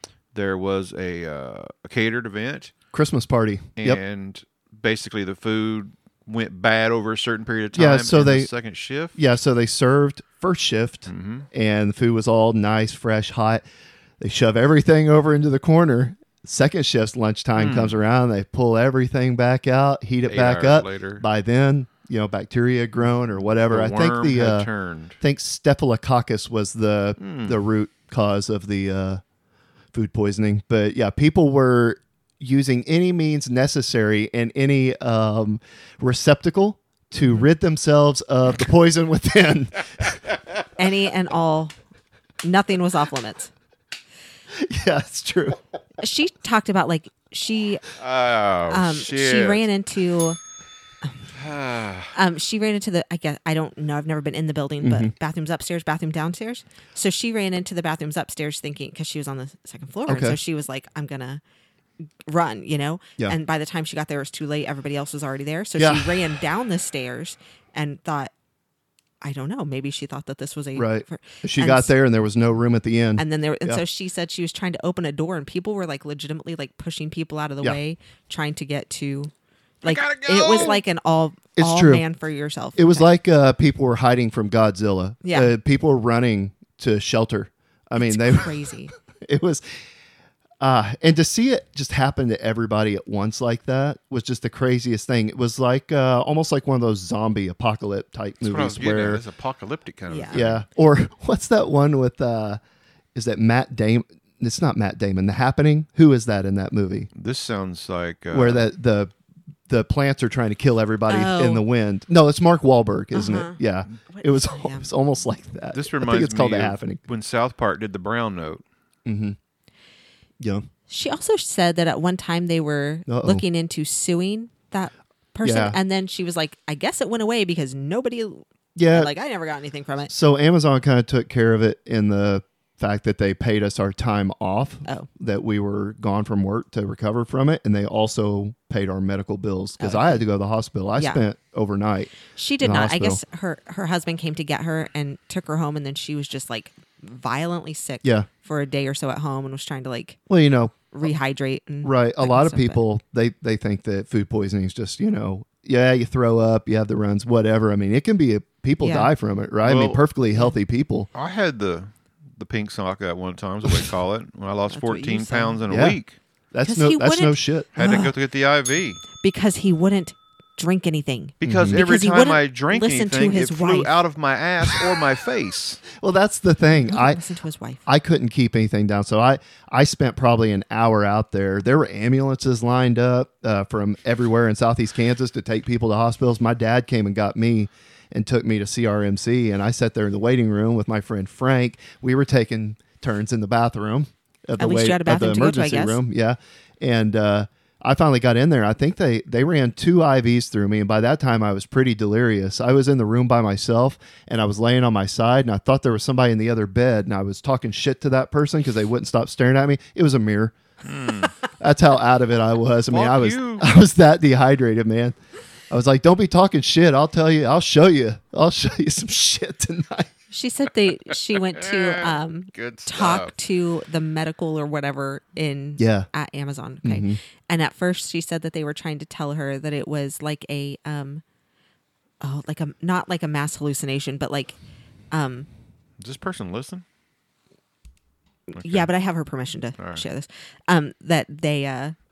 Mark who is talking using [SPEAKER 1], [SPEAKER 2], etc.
[SPEAKER 1] There was a, uh, a catered event,
[SPEAKER 2] Christmas party. yep.
[SPEAKER 1] and basically the food went bad over a certain period of time.
[SPEAKER 2] Yeah, so
[SPEAKER 1] in the
[SPEAKER 2] they-
[SPEAKER 1] second shift. Mm-hmm.
[SPEAKER 2] Yeah, so they served first shift, and the food was all nice, fresh, hot. They shove everything over into the corner. Second shift's
[SPEAKER 1] Hmm.
[SPEAKER 2] lunchtime comes around. They pull everything back out, heat it
[SPEAKER 1] Eight
[SPEAKER 2] back
[SPEAKER 1] hours
[SPEAKER 2] up.
[SPEAKER 1] later.
[SPEAKER 2] By then, you know, bacteria had grown or whatever.
[SPEAKER 1] The
[SPEAKER 2] I think
[SPEAKER 1] worm
[SPEAKER 2] the
[SPEAKER 1] had
[SPEAKER 2] uh,
[SPEAKER 1] turned.
[SPEAKER 2] I think staphylococcus was the the root cause of the uh, food poisoning. But yeah, people were using any means necessary and any um, receptacle to rid themselves of the poison within.
[SPEAKER 3] any and all nothing was off limits
[SPEAKER 2] yeah, it's true.
[SPEAKER 3] she talked about like she
[SPEAKER 1] Oh
[SPEAKER 3] um
[SPEAKER 1] shit!
[SPEAKER 3] she ran into um she ran into the i guess i don't know i've never been in the building
[SPEAKER 2] Mm-hmm.
[SPEAKER 3] but bathrooms upstairs bathroom downstairs so she ran into the bathrooms upstairs thinking because she was on the second floor and
[SPEAKER 2] Okay.
[SPEAKER 3] so she was like i'm gonna run, you know?
[SPEAKER 2] Yeah.
[SPEAKER 3] And by the time she got there, it was too late. Everybody else was already there. So
[SPEAKER 2] Yeah.
[SPEAKER 3] she ran down the stairs and thought, I don't know. Maybe she thought that this was a.
[SPEAKER 2] Right.
[SPEAKER 3] for-
[SPEAKER 2] She
[SPEAKER 3] and
[SPEAKER 2] got
[SPEAKER 3] s-
[SPEAKER 2] there and there was no room at the end.
[SPEAKER 3] And then there, and
[SPEAKER 2] Yeah.
[SPEAKER 3] so she said she was trying to open a door, and people were like legitimately like pushing people out of the
[SPEAKER 2] Yeah.
[SPEAKER 3] way, trying to get to, like
[SPEAKER 1] gotta
[SPEAKER 3] it was
[SPEAKER 1] go.
[SPEAKER 3] like an all
[SPEAKER 2] It's
[SPEAKER 3] all
[SPEAKER 2] true.
[SPEAKER 3] man for yourself.
[SPEAKER 2] It was like uh, people were hiding from Godzilla.
[SPEAKER 3] Yeah.
[SPEAKER 2] Uh, people were running to shelter. I mean, they
[SPEAKER 3] crazy.
[SPEAKER 2] it was uh and to see it just happen to everybody at once like that was just the craziest thing. It was like uh almost like one of those zombie apocalypse type
[SPEAKER 1] That's what I was
[SPEAKER 2] movies
[SPEAKER 1] getting at.
[SPEAKER 2] where
[SPEAKER 1] It's apocalyptic kind of.
[SPEAKER 3] Yeah.
[SPEAKER 2] yeah, or what's that one with uh is that Matt Damon it's not Matt Damon, The Happening. Who is that in that movie?
[SPEAKER 1] This sounds like uh,
[SPEAKER 2] Where that the the plants are trying to kill everybody
[SPEAKER 3] Oh.
[SPEAKER 2] in the wind. No, it's Mark Wahlberg, isn't
[SPEAKER 3] Uh-huh.
[SPEAKER 2] it? Yeah.
[SPEAKER 3] What
[SPEAKER 2] It was,
[SPEAKER 3] is- yeah.
[SPEAKER 2] it was almost like that.
[SPEAKER 1] This
[SPEAKER 2] I
[SPEAKER 1] reminds
[SPEAKER 2] think it's called
[SPEAKER 1] me
[SPEAKER 2] The
[SPEAKER 1] of
[SPEAKER 2] Happening.
[SPEAKER 1] when South Park did the brown note.
[SPEAKER 2] Yeah.
[SPEAKER 3] She also said that at one time they were
[SPEAKER 2] Uh-oh.
[SPEAKER 3] looking into suing that person,
[SPEAKER 2] Yeah.
[SPEAKER 3] and then she was like, "I guess it went away because nobody,
[SPEAKER 2] Yeah.
[SPEAKER 3] like, I never got anything from it."
[SPEAKER 2] So Amazon kind of took care of it in the fact that they paid us our time off
[SPEAKER 3] Oh.
[SPEAKER 2] that we were gone from work to recover from it and they also paid our medical bills because I had to go to the hospital. I
[SPEAKER 3] Oh. Yeah.
[SPEAKER 2] spent overnight.
[SPEAKER 3] She did
[SPEAKER 2] the
[SPEAKER 3] not. I
[SPEAKER 2] hospital.
[SPEAKER 3] guess her her husband came to get her and took her home, and then she was just like violently sick
[SPEAKER 2] Yeah.
[SPEAKER 3] for a day or so at home, and was trying to like
[SPEAKER 2] Well, you know,
[SPEAKER 3] rehydrate. And
[SPEAKER 2] right, a
[SPEAKER 3] that
[SPEAKER 2] lot
[SPEAKER 3] kind
[SPEAKER 2] of
[SPEAKER 3] stuff, but-
[SPEAKER 2] people they they think that food poisoning is just, you know, yeah, you throw up, you have the runs, whatever. I mean, it can be a, people
[SPEAKER 3] Yeah.
[SPEAKER 2] die from it, right? I
[SPEAKER 1] Well-
[SPEAKER 2] mean, perfectly healthy people.
[SPEAKER 1] I had the the pink sock at one time, is what they call it, when I lost
[SPEAKER 3] That's what you
[SPEAKER 1] 14
[SPEAKER 3] said.
[SPEAKER 1] pounds in a
[SPEAKER 2] Yeah.
[SPEAKER 1] week.
[SPEAKER 2] That's
[SPEAKER 3] 'Cause
[SPEAKER 2] no
[SPEAKER 3] he
[SPEAKER 2] that's no
[SPEAKER 3] wouldn't-
[SPEAKER 2] shit.
[SPEAKER 1] Had to go to get the IV
[SPEAKER 3] because he wouldn't drink anything.
[SPEAKER 2] Mm-hmm.
[SPEAKER 1] because every
[SPEAKER 3] Because he
[SPEAKER 1] time
[SPEAKER 3] wouldn't
[SPEAKER 1] I drank
[SPEAKER 3] listen to
[SPEAKER 1] anything, it
[SPEAKER 3] his
[SPEAKER 1] flew
[SPEAKER 3] wife.
[SPEAKER 1] out of my ass or my face.
[SPEAKER 2] Well, that's the thing.
[SPEAKER 3] He
[SPEAKER 2] I
[SPEAKER 3] listened to his wife.
[SPEAKER 2] I couldn't keep anything down. So I, I spent probably an hour out there. There were ambulances lined up uh, from everywhere in Southeast Kansas to take people to hospitals. My dad came and got me and took me to CRMC. And I sat there in the waiting room with my friend Frank. We were taking turns in the bathroom. Of the
[SPEAKER 3] At least you had a
[SPEAKER 2] of the
[SPEAKER 3] bathroom to go to, I
[SPEAKER 2] emergency
[SPEAKER 3] guess.
[SPEAKER 2] room. Yeah. And uh, I finally got in there. I think they, they ran two IVs through me. And by that time, I was pretty delirious. I was in the room by myself and I was laying on my side and I thought there was somebody in the other bed. And I was talking shit to that person because they wouldn't stop staring at me. It was a mirror. That's how out of it I was. I mean,
[SPEAKER 1] Hmm. Fuck
[SPEAKER 2] I was
[SPEAKER 1] you.
[SPEAKER 2] I was that dehydrated, man. I was like, "Don't be talking shit. I'll tell you. I'll show you. I'll show you some shit tonight."
[SPEAKER 3] She said they she went to um
[SPEAKER 1] Good stuff.
[SPEAKER 3] talk to the medical or whatever in
[SPEAKER 2] Yeah. Mm-hmm.
[SPEAKER 3] at Amazon. Okay. And at first she said that they were trying to tell her that it was like a um oh like a not like a mass hallucination, but like um
[SPEAKER 1] Does this person listen?
[SPEAKER 3] yeah, but I have her permission to share this. Um that they uh